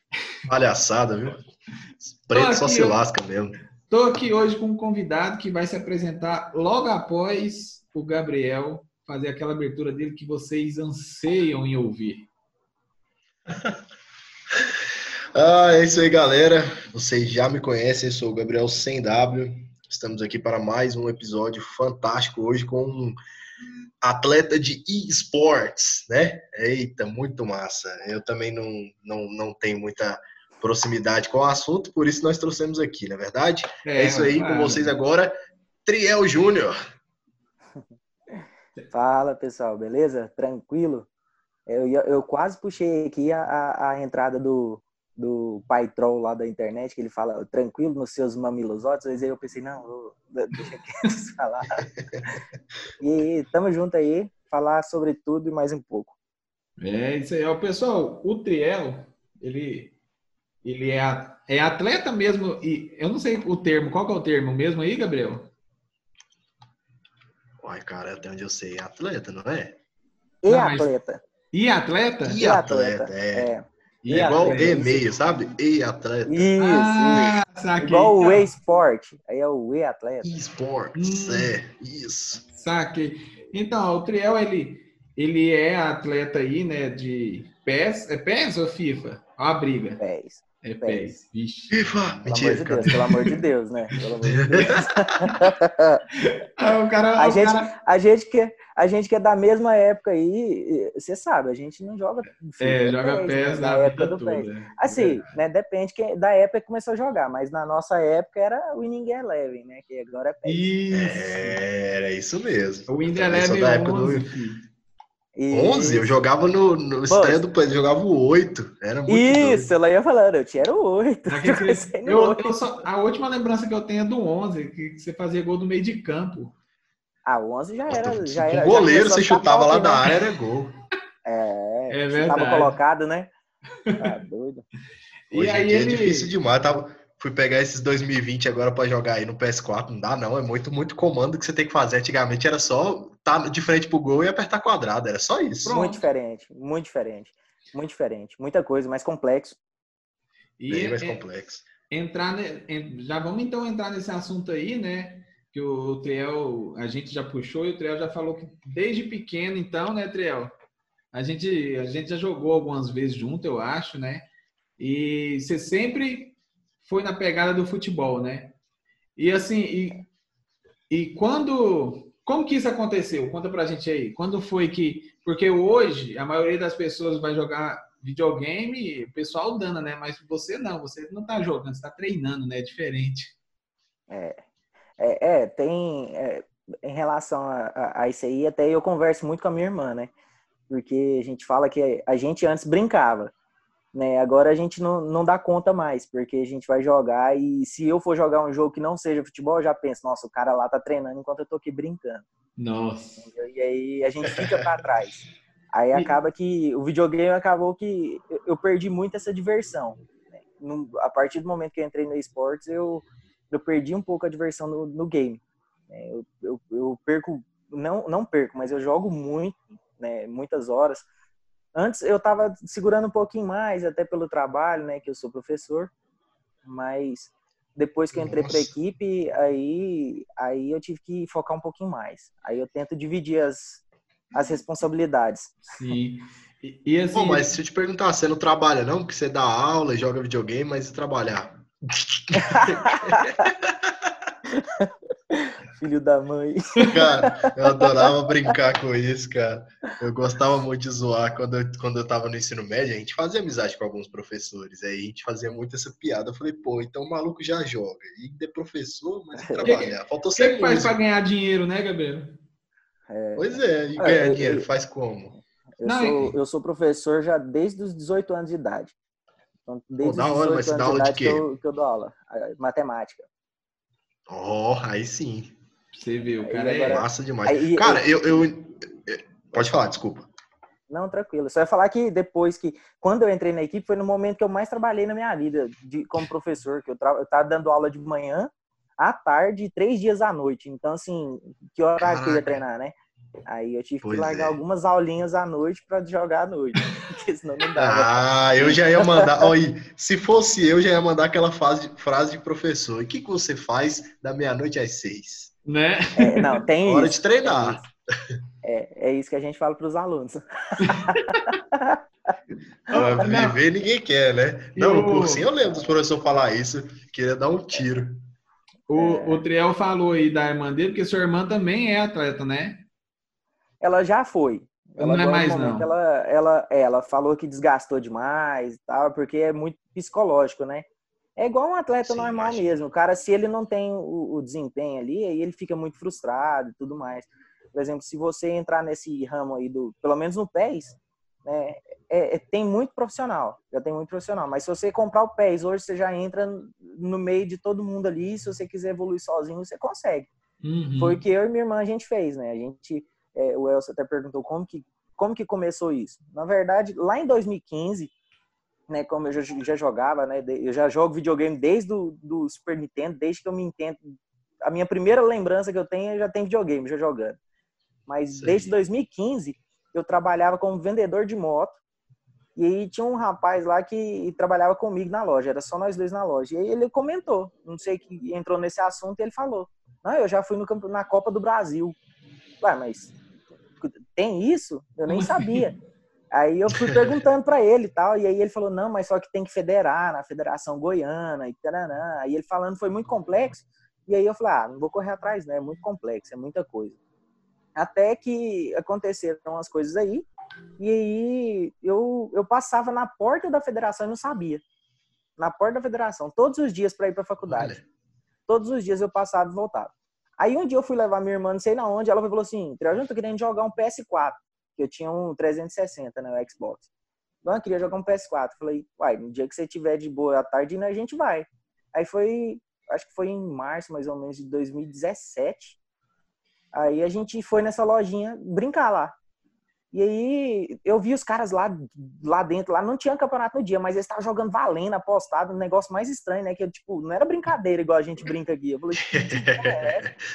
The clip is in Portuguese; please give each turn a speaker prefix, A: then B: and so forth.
A: Palhaçada, viu? Preto só se lasca mesmo.
B: Estou aqui hoje com um convidado que vai se apresentar logo após o Gabriel fazer aquela abertura dele que vocês anseiam em ouvir.
A: ah, é isso aí, galera. Vocês já me conhecem, eu sou o Gabriel 100W. Estamos aqui para mais um episódio fantástico hoje com um atleta de esports, né? Eita, muito massa. Eu também não, não, não tenho muita proximidade com o assunto, por isso nós trouxemos aqui, na é verdade? É, é isso aí, com vocês agora, Triel Júnior.
C: Fala pessoal, beleza? Tranquilo? Eu, eu quase puxei aqui a, a, a entrada do, do pai troll lá da internet, que ele fala tranquilo nos seus mamilosotes, mas aí eu pensei, não, deixa eles falar. e tamo junto aí, falar sobre tudo e mais um pouco.
B: É isso aí, ó, pessoal, o Triel, ele, ele é, é atleta mesmo, e eu não sei o termo, qual que é o termo mesmo aí, Gabriel?
A: Uai, cara, até onde eu sei, é atleta, não é?
C: E não, atleta.
B: E atleta?
A: E atleta, é. é. E igual e-mail, sabe? E atleta.
C: Isso, ah, isso. Igual o e-sport. Aí é o e-atleta.
A: E-sports, hum. é, isso.
B: Saque. Então, o Triel, ele, ele é atleta aí, né, de PES. É PES ou FIFA? Olha a briga.
C: PES.
B: É PES. Vixe.
A: FIFA! Mentira.
C: Pelo amor de Deus, pelo amor de Deus, né? Pelo amor de Deus.
B: ah, o cara,
C: a,
B: o
C: gente,
B: cara...
C: a, gente que, a gente que é da mesma época aí, você sabe, a gente não joga.
B: é, joga PES, PES
C: né,
B: na época do PES.
C: É. Assim, né, depende que, da época que começou a jogar, mas na nossa época era o Winning Eleven, né? Que agora é PES.
A: Isso. É, era isso mesmo.
B: O Winning Eleven
A: da época 11, do... E... 11? Eu jogava no, no estreia do Play, eu jogava o 8. Era muito
C: Isso, doido. ela ia falando, eu tinha o 8.
B: Eu, eu, eu só, a última lembrança que eu tenho é do 11, que você fazia gol do meio de campo.
C: Ah, o 11 já era. Já era
A: o goleiro, você chutava lá da né? área, era gol.
C: É, é verdade. Tava colocado, né? Tá doido.
A: Hoje e aí é ele... é difícil demais. Tava, fui pegar esses 2020 agora para jogar aí no PS4, não dá não, é muito, muito comando que você tem que fazer. Antigamente era só estar tá de frente pro gol e apertar quadrado, era só isso.
C: Muito diferente, muito diferente, muito diferente, muita coisa, mais complexo.
A: E Bem mais é, complexo.
B: Entrar, já vamos então entrar nesse assunto aí, né? Que o Triel, a gente já puxou e o Triel já falou que desde pequeno, então, né, Triel? A gente, a gente já jogou algumas vezes junto, eu acho, né? E você sempre foi na pegada do futebol, né? E assim, e, e quando. Como que isso aconteceu? Conta pra gente aí. Quando foi que. Porque hoje a maioria das pessoas vai jogar videogame, o pessoal dando, né? Mas você não, você não tá jogando, você tá treinando, né? É diferente.
C: É, é, é tem. É, em relação a, a, a, isso aí, até eu converso muito com a minha irmã, né? Porque a gente fala que a gente antes brincava. Né? Agora a gente não, não dá conta mais, porque a gente vai jogar e se eu for jogar um jogo que não seja futebol, eu já penso, nossa, o cara lá tá treinando enquanto eu tô aqui brincando.
B: Nossa.
C: E aí a gente fica para trás. Aí acaba que o videogame acabou que eu perdi muito essa diversão. Né? A partir do momento que eu entrei no esportes, eu, eu perdi um pouco a diversão no, no game. Né? Eu, eu, eu perco, não, não perco, mas eu jogo muito, né? muitas horas. Antes eu estava segurando um pouquinho mais, até pelo trabalho, né, que eu sou professor, mas depois que eu entrei para a equipe, aí, aí eu tive que focar um pouquinho mais. Aí eu tento dividir as, as responsabilidades.
B: Sim. E, e assim...
A: Pô, mas se eu te perguntar, você não trabalha não? Porque você dá aula e joga videogame, mas e trabalhar?
C: Filho da mãe.
A: Cara, eu adorava brincar com isso, cara. Eu gostava muito de zoar quando eu, quando eu tava no ensino médio. A gente fazia amizade com alguns professores. Aí a gente fazia muito essa piada. Eu falei, pô, então o maluco já joga. E de professor, mas trabalhar. Faltou ser. O
B: que, faz pra ganhar dinheiro, né, Gabriel?
A: É... Pois é, e ah, ganhar dinheiro, faz como?
C: Eu, Não, sou, eu sou professor já desde os 18 anos de idade. Então, desde
A: Pô, da hora, mas você dá aula de quê? Que
C: eu, que eu dou aula. Matemática.
A: Oh, aí sim.
B: Você viu, o cara é
A: massa demais. Aí, cara, eu, eu, Pode falar, desculpa.
C: Não, tranquilo. Só ia falar que depois que, quando eu entrei na equipe, foi no momento que eu mais trabalhei na minha vida de, como professor, que eu, tra... eu tava dando aula de manhã, à tarde, três dias à noite. Então, assim, que horário Caraca. que eu ia treinar, né? Aí eu tive pois que largar é. algumas aulinhas à noite para jogar à noite, porque senão não dava.
A: Ah, eu já ia mandar. Olha, se fosse eu, já ia mandar aquela frase, frase de professor. E o que, que você faz da meia-noite às seis?
B: Né?
C: É, não, tem
A: Hora de treinar.
C: É, é isso que a gente fala para os alunos.
A: Ah, viver ninguém quer, né? Não, no cursinho eu lembro dos professores falar isso, queria dar um tiro.
B: O, é... o Triel falou aí da irmã dele, porque sua irmã também é atleta, né?
C: Ela já foi.
B: Ela, não é mais, não.
C: Ela, ela, é, ela falou que desgastou demais e tal, porque é muito psicológico, né? É igual um atleta Sim, normal imagina. mesmo. O cara, se ele não tem o, o, desempenho ali, aí ele fica muito frustrado e tudo mais. Por exemplo, se você entrar nesse ramo aí do, pelo menos no PES, né, é, é, tem muito profissional, já tem muito profissional. Mas se você comprar o PES hoje, você já entra no meio de todo mundo ali. Se você quiser evoluir sozinho, você consegue. Uhum. Foi o que eu e minha irmã a gente fez, né? A gente é, o Elcio até perguntou como que, como que começou isso. Na verdade, lá em 2015, né, como eu já, já jogava, né, eu já jogo videogame desde do, do Super Nintendo, desde que eu me entendo. A minha primeira lembrança que eu tenho, eu já tenho videogame, já jogando. Mas Sim. desde 2015, eu trabalhava como vendedor de moto. E aí tinha um rapaz lá que trabalhava comigo na loja, era só nós dois na loja. E aí ele comentou, não sei que entrou nesse assunto, e ele falou: Não, eu já fui no, na Copa do Brasil. Ué, mas tem isso? Eu nem sabia. Aí eu fui perguntando para ele e tal, e aí ele falou, não, mas só que tem que federar na Federação Goiana e taranã. Aí ele falando foi muito complexo, e aí eu falei, ah, não vou correr atrás, né? É muito complexo, é muita coisa. Até que aconteceram as coisas aí, e aí eu, eu passava na porta da federação e não sabia. Na porta da federação, todos os dias para ir para a faculdade. Olha. Todos os dias eu passava e voltava. Aí um dia eu fui levar minha irmã, não sei na onde, ela falou assim, Trajano, tô querendo jogar um PS4, que eu tinha um 360, né, o Xbox. Não, eu queria jogar um PS4. Falei, uai, no dia que você tiver de boa à tarde, né, a gente vai. Aí foi, acho que foi em março, mais ou menos, de 2017. Aí a gente foi nessa lojinha brincar lá. E aí eu vi os caras lá, lá dentro, lá não tinha campeonato no dia, mas eles estavam jogando valendo, apostado, um negócio mais estranho, né? Que tipo, não era brincadeira igual a gente brinca aqui. Eu falei,
A: é